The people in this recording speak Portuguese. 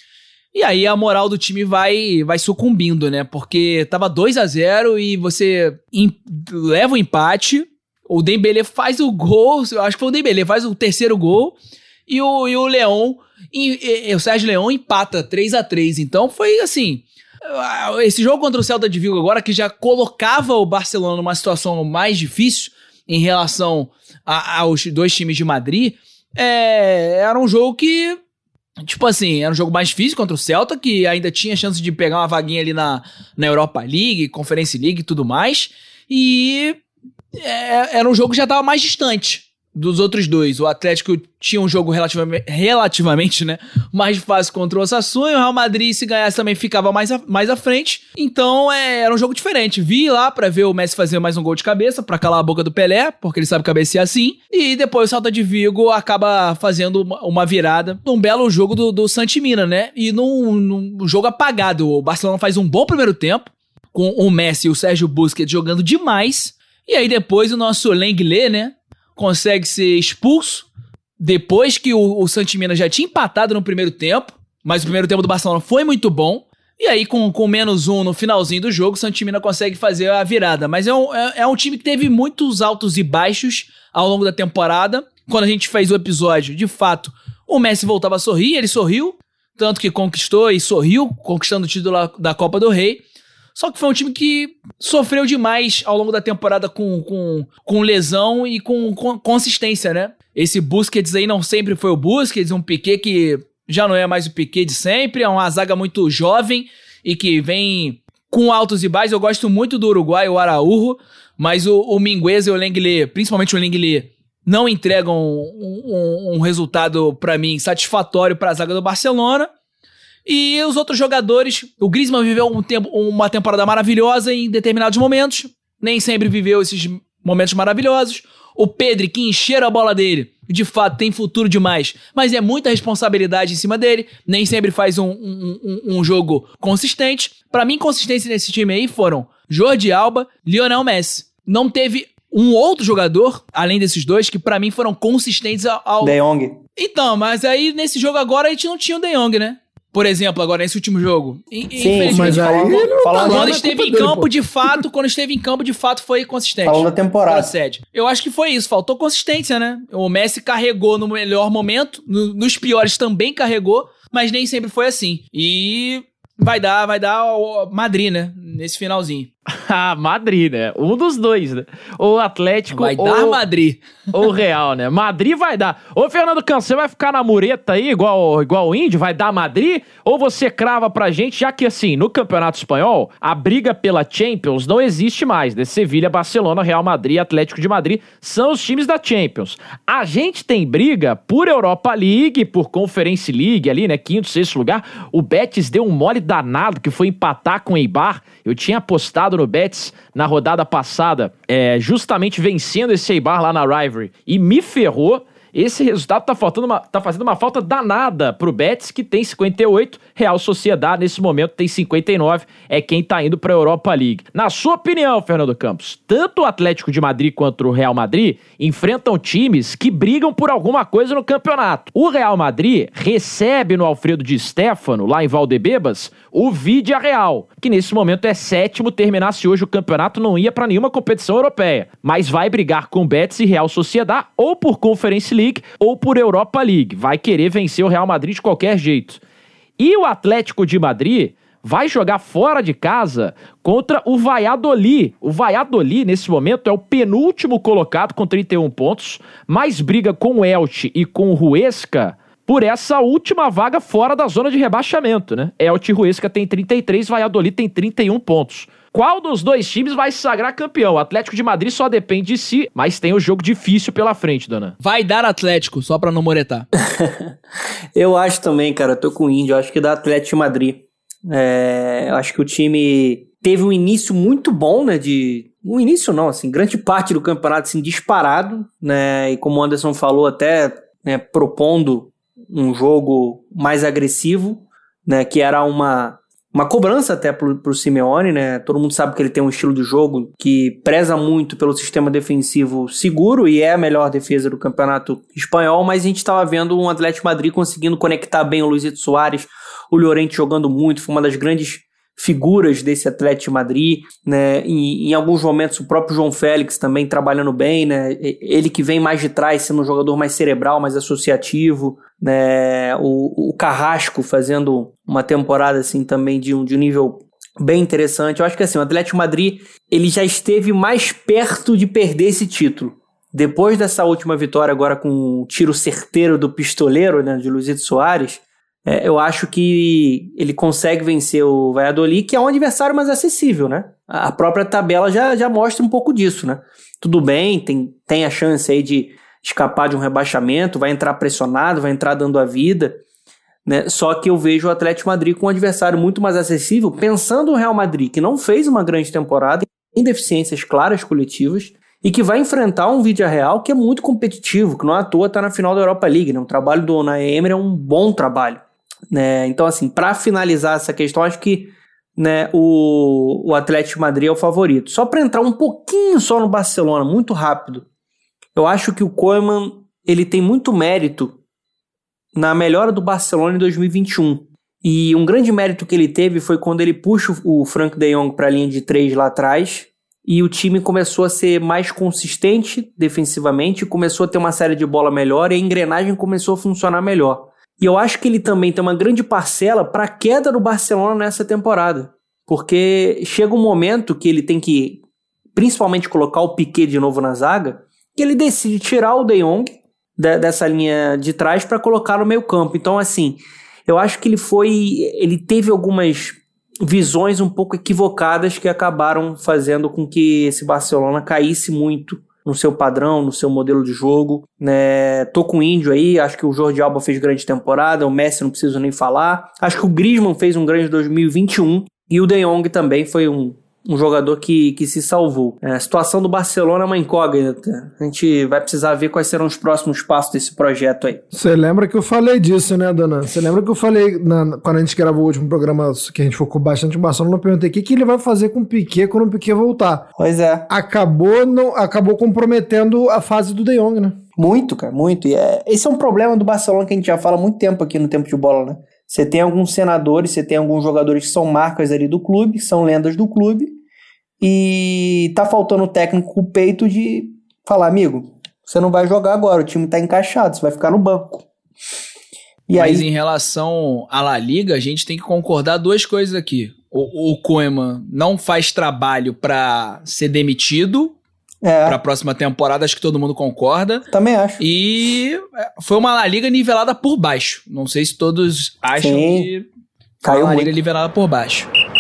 E aí a moral do time vai vai sucumbindo, né? Porque tava 2 a 0 e você leva o empate, o Dembélé faz o gol, eu acho que foi o Dembélé, faz o terceiro gol e o, e o Leão, e, e- o Sérgio Leão empata 3 a 3 Então foi assim, esse jogo contra o Celta de Vigo agora, que já colocava o Barcelona numa situação mais difícil em relação aos dois times de Madrid, é, era um jogo que Tipo assim, era um jogo mais difícil contra o Celta, que ainda tinha chance de pegar uma vaguinha ali na, na Europa League, Conference League e tudo mais. E é, era um jogo que já tava mais distante dos outros dois. O Atlético tinha um jogo relativamente, relativamente né, mais fácil contra o Osasuna, e o Real Madrid, se ganhasse, também ficava mais, mais à frente. Então é, era um jogo diferente. Vi lá pra ver o Messi fazer mais um gol de cabeça, pra calar a boca do Pelé, porque ele sabe cabecear assim. E depois o Salta de Vigo acaba fazendo uma, uma virada num belo jogo do, do Santimina, né? E num, num jogo apagado. O Barcelona faz um bom primeiro tempo, com o Messi e o Sérgio Busquets jogando demais. E aí depois o nosso Lenglet, né? Consegue ser expulso. Depois que o, o Santimina já tinha empatado no primeiro tempo. mas o primeiro tempo do Barcelona foi muito bom. E aí, com, com menos um no finalzinho do jogo, o Santimina consegue fazer a virada. Mas é um, é, é um time que teve muitos altos e baixos ao longo da temporada. Quando a gente fez o episódio, de fato, o Messi voltava a sorrir, ele sorriu, tanto que conquistou e sorriu, conquistando o título da Copa do Rei. Só que foi um time que sofreu demais ao longo da temporada com, com, com lesão e com, com consistência, né? Esse Busquets aí não sempre foi o Busquets, um Piquet que já não é mais o Piquet de sempre, é uma zaga muito jovem e que vem com altos e baixos. Eu gosto muito do Uruguai, o Araújo, mas o, o Mingueza e o Lenglet, principalmente o Lenglet, não entregam um, um, um resultado para mim satisfatório para a zaga do Barcelona. E os outros jogadores, o Griezmann viveu um tempo, uma temporada maravilhosa em determinados momentos, nem sempre viveu esses momentos maravilhosos. O Pedro, que encheram a bola dele, de fato tem futuro demais, mas é muita responsabilidade em cima dele, nem sempre faz um, um, um, um jogo consistente. Para mim, consistência nesse time aí foram Jordi Alba, Lionel Messi. Não teve um outro jogador, além desses dois, que para mim foram consistentes ao. De Jong. Então, mas aí nesse jogo agora a gente não tinha o De Jong, né? Por exemplo, agora nesse último jogo. Sim, mas aí falando, tá quando esteve em dele, campo pô. de fato, quando esteve em campo de fato foi consistente. falando da temporada. Procede. Eu acho que foi isso, faltou consistência, né? O Messi carregou no melhor momento, no- nos piores também carregou, mas nem sempre foi assim. E vai dar, vai dar o Madrid, né? Nesse finalzinho. Ah, Madrid, né? Um dos dois, né? Ou Atlético Vai ou, dar Madrid. ou Real, né? Madrid vai dar. Ô, Fernando você vai ficar na mureta aí, igual, igual o Índio? Vai dar Madrid? Ou você crava pra gente, já que assim, no Campeonato Espanhol, a briga pela Champions não existe mais, né? Sevilha, Barcelona, Real Madrid, Atlético de Madrid são os times da Champions. A gente tem briga por Europa League, por Conference League ali, né? Quinto, sexto lugar. O Betis deu um mole danado que foi empatar com o Eibar. Eu tinha apostado no Betis na rodada passada, é, justamente vencendo esse Eibar lá na Rivalry. E me ferrou. Esse resultado tá, faltando uma, tá fazendo uma falta danada pro Betis, que tem 58, Real Sociedade nesse momento tem 59, é quem tá indo pra Europa League. Na sua opinião, Fernando Campos, tanto o Atlético de Madrid quanto o Real Madrid enfrentam times que brigam por alguma coisa no campeonato. O Real Madrid recebe no Alfredo de Stefano, lá em Valdebebas, o Vidia Real, que nesse momento é sétimo, terminasse hoje o campeonato, não ia pra nenhuma competição europeia, mas vai brigar com Betis e Real Sociedade ou por Conference League ou por Europa League. Vai querer vencer o Real Madrid de qualquer jeito. E o Atlético de Madrid vai jogar fora de casa contra o Valladolid. O Valladolid, nesse momento, é o penúltimo colocado com 31 pontos, mas briga com o Elche e com o Huesca por essa última vaga fora da zona de rebaixamento, né? Elche e Huesca tem 33, Valladolid tem 31 pontos. Qual dos dois times vai se sagrar campeão? O Atlético de Madrid só depende de si, mas tem o jogo difícil pela frente, dona. Vai dar Atlético, só pra não moretar. Eu acho também, cara, eu tô com o Índio, eu acho que dá Atlético de Madrid. É, eu acho que o time teve um início muito bom, né, de... Um início não, assim, grande parte do campeonato, assim, disparado, né, e como o Anderson falou, até né, propondo um jogo mais agressivo, né, que era uma, uma cobrança até pro, pro Simeone, né, todo mundo sabe que ele tem um estilo de jogo que preza muito pelo sistema defensivo seguro e é a melhor defesa do campeonato espanhol, mas a gente estava vendo um Atlético Madrid conseguindo conectar bem o Luizito Soares, o Llorente jogando muito, foi uma das grandes figuras desse Atlético de Madrid, né? Em, em alguns momentos o próprio João Félix também trabalhando bem, né? Ele que vem mais de trás, sendo um jogador mais cerebral, mais associativo, né? O, o Carrasco fazendo uma temporada assim também de um, de um nível bem interessante. Eu acho que assim, o Atlético Madrid ele já esteve mais perto de perder esse título. Depois dessa última vitória agora com o tiro certeiro do pistoleiro, né, de Luizito Soares, é, eu acho que ele consegue vencer o Valladolid, que é um adversário mais acessível, né? A própria tabela já, já mostra um pouco disso, né? Tudo bem, tem, tem a chance aí de escapar de um rebaixamento, vai entrar pressionado, vai entrar dando a vida, né? Só que eu vejo o Atlético Madrid com um adversário muito mais acessível, pensando no Real Madrid, que não fez uma grande temporada, tem deficiências claras coletivas, e que vai enfrentar um Vídeo Real que é muito competitivo, que não à toa está na final da Europa League. Né? O trabalho do Unai Emery é um bom trabalho. Né? Então, assim, para finalizar essa questão, acho que né, o, o Atlético Madrid é o favorito. Só para entrar um pouquinho só no Barcelona, muito rápido. Eu acho que o Koeman ele tem muito mérito na melhora do Barcelona em 2021. E um grande mérito que ele teve foi quando ele puxa o Frank de Jong para a linha de três lá atrás e o time começou a ser mais consistente defensivamente, começou a ter uma série de bola melhor e a engrenagem começou a funcionar melhor. E eu acho que ele também tem uma grande parcela para a queda do Barcelona nessa temporada. Porque chega um momento que ele tem que, principalmente, colocar o Piquet de novo na zaga, que ele decide tirar o De Jong dessa linha de trás para colocar no meio campo. Então, assim, eu acho que ele foi. Ele teve algumas visões um pouco equivocadas que acabaram fazendo com que esse Barcelona caísse muito no seu padrão, no seu modelo de jogo. Né? Tô com o Índio aí, acho que o Jordi Alba fez grande temporada, o Messi não preciso nem falar. Acho que o Griezmann fez um grande 2021 e o De Jong também foi um, um jogador que, que se salvou. É, a situação do Barcelona é uma incógnita. A gente vai precisar ver quais serão os próximos passos desse projeto aí. Você lembra que eu falei disso, né, dona? Você lembra que eu falei na, quando a gente gravou o último programa que a gente focou bastante em Barcelona, eu perguntei o que, que ele vai fazer com o Piquet quando o Piquet voltar. Pois é. Acabou, não, acabou comprometendo a fase do De Jong, né? Muito, cara, muito. E é, esse é um problema do Barcelona que a gente já fala há muito tempo aqui no Tempo de Bola, né? Você tem alguns senadores, você tem alguns jogadores que são marcas ali do clube, são lendas do clube, e tá faltando o técnico com o peito de falar, amigo, você não vai jogar agora, o time tá encaixado, você vai ficar no banco. E Mas aí... em relação à La Liga, a gente tem que concordar duas coisas aqui. O, o Koeman não faz trabalho para ser demitido é. para a próxima temporada, acho que todo mundo concorda. Também acho. E é, foi uma La Liga nivelada por baixo. Não sei se todos acham Sim. que Caiu uma La Liga nivelada por baixo.